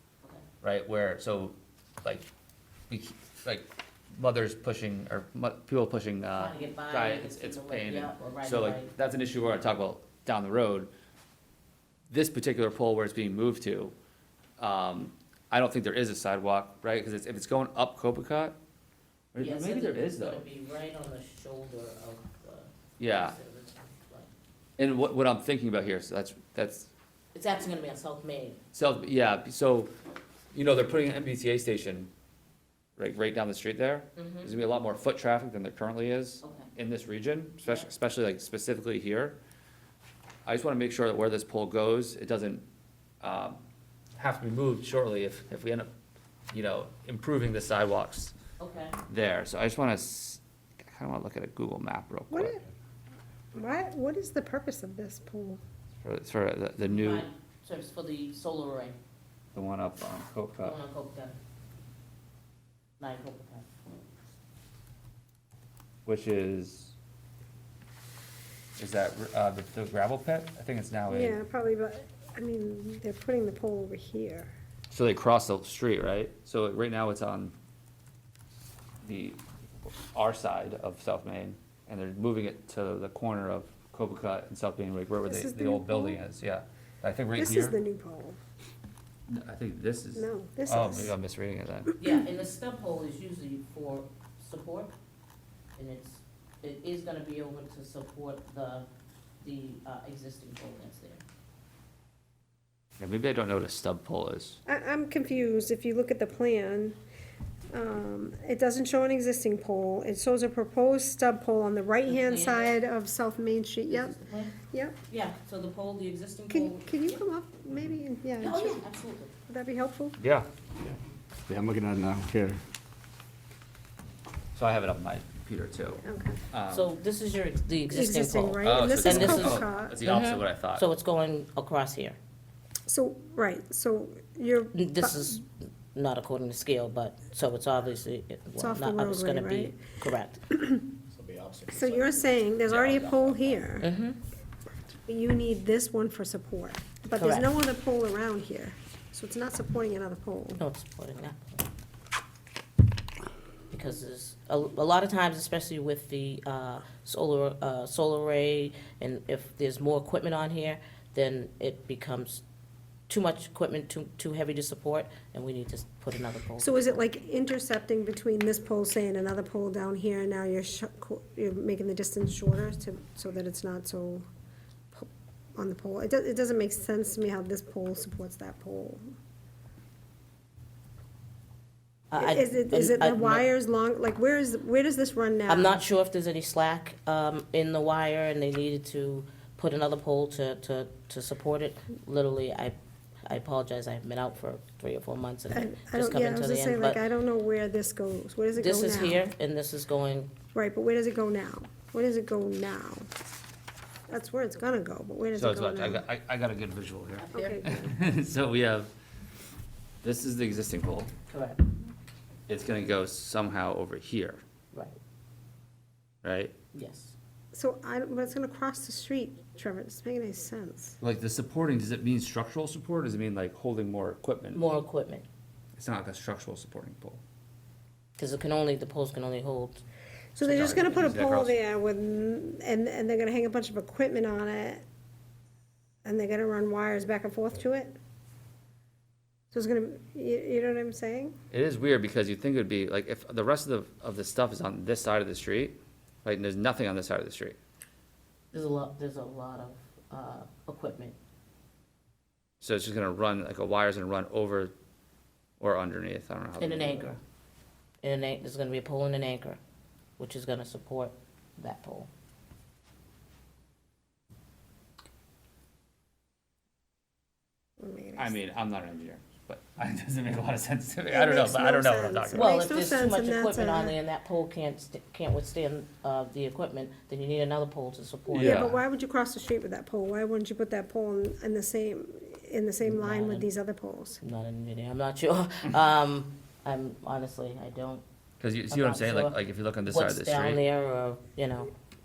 right? Where, so, like, we, c- like, mothers pushing, or mu- people pushing, uh. Trying to get by, diet, get it's, it's people to wake pain, you and up, or right, so like, right. that's an issue we're gonna talk about down the road. This particular pole where it's being moved to, um, I don't think there is a sidewalk, right? Cause it's, if it's going up Copacabana, or Yes, I maybe there think it's is though. gonna be right on the shoulder of the. Yeah, and what, what I'm thinking about here, so that's, that's, It's actually gonna be on South Main, so, yeah, so, you know, they're putting an MBTA station right, right down the street there. Mm-hmm. There's gonna be a lot more foot traffic than there currently is okay. in this region, especially, especially like specifically here. I just wanna make sure that where this pole goes, it doesn't, um, have to be moved shortly if, if we end up, you know, improving the sidewalks Okay, there. So I just wanna, s- I kinda wanna look at a Google map real What, quick why, what is the purpose of this pool? for, for the, the new, fine, so it's for the solar array, the one up on the Copa. one on Copacabana. Nine Copacabana, which is, is that, uh, the the gravel pit? I think it's now Yeah, a. probably, but, I mean, they're putting the pole over here. So they cross the street, right? So right now it's on the, our side of South Main, and they're moving it to the corner of Copacut and South Main, like where This the, is the the new old building pole? is, yeah. I think right This is the here, new pole. I think this is, No, this oh, maybe is, I'm misreading it then. yeah, and the stump hole is usually for support, and it's, it is gonna be able to support the, the, uh, existing pole that's there. Yeah, maybe I don't know what a stub pole is. I, I'm confused. If you look at the plan, um, it doesn't show an existing pole. It shows a proposed stub pole on the right-hand Mhm. side of South Main Street. Is Yep, this the plan? yep. Yeah, so the pole, the existing Can, pole. can you yeah. come up, maybe, and- yeah, Oh, sure. yeah, absolutely. would that be helpful? Yeah, Yeah, I'm looking at it now, here. so I have it on my computer too. Okay. Um, So this is your, the existing Existing, pole. right? oh, And so this it's is Mm-hmm. the- this is- oh, Copacabana. That's the opposite Mhm. of what I thought. So it's going across here. So, right, so you're. This is not according to scale, but, so it's obviously, well, off the not, it's roadway, gonna be, right? correct. So you're saying there's already a pole here? Mm-hmm. But you need this one for support, but there's no other pole around here, so it's not supporting another pole. No, it's supporting that. Because there's, a, a lot of times, especially with the, uh, solar, uh, solar array, and if there's more equipment on here, then it becomes too much equipment, too, too heavy to support, and we need to s- put another pole. So is it like intercepting between this pole, say, and another pole down here, and now you're sh- co- you're making the distance shorter to, so that it's not so po- on the pole? It does, it doesn't make sense to me how this pole supports that pole. Uh, I- I- Is it, is it I'm the not- wires long, like, where is, where does this run now? I'm not sure if there's any slack um, in the wire, and they needed to put another pole to, to, to support it. Literally, I, I apologize, I've been out for three or four months I and I just don't, yeah, I coming was to the just saying, end, like, I but don't know where this goes, where does it go now? this is here, and this is going, Right, but where does it go now? Where does it go now? That's where it's gonna go, but where does So it it's go what, I now? got, I, I got a good visual here. Okay, good. So we have, this is the existing pole. correct, It's gonna go somehow over here, right, right? yes. so I, don't- but it's gonna cross the street, Trevor, it doesn't make any sense. Like the supporting, does it mean structural support? Does it mean like holding more equipment? More equipment, It's not like a structural supporting pole. because it can only, the poles can only hold, So they're just now gonna you put a can use that pole cross. there with, n- and, and they're gonna hang a bunch of equipment on it, and they're gonna run wires back and forth to it? So it's gonna, you, you know what I'm saying? It is weird because you'd think it would be, like, if the rest of the, of the stuff is on this side of the street, right, and there's nothing on this side of the street. there's a lot, there's a lot of uh, equipment. So it's just gonna run, like a wire's gonna run over or underneath, I don't know how. In they an do anchor. In an, an- there's gonna be a pole and an anchor, which is gonna support that pole. that. I mean, I'm not an engineer, but it doesn't make a lot of sense to me. I It don't know, makes but I no don't know what I'm talking sense. about. Well, makes if no there's too sense, much and that's equipment on a- there and that pole can't, st- can't withstand, uh, the equipment, then you need another pole to support Yeah. it. Yeah, but why would you cross the street with that pole? Why wouldn't you put that pole in, in the same, in the same line with these other poles? I'm not an engineer, I'm not sure. Um, I'm, honestly, I don't, Cause you see I'm what I'm not saying, like, sure like if you look on this side of what's the down street. there or, you know,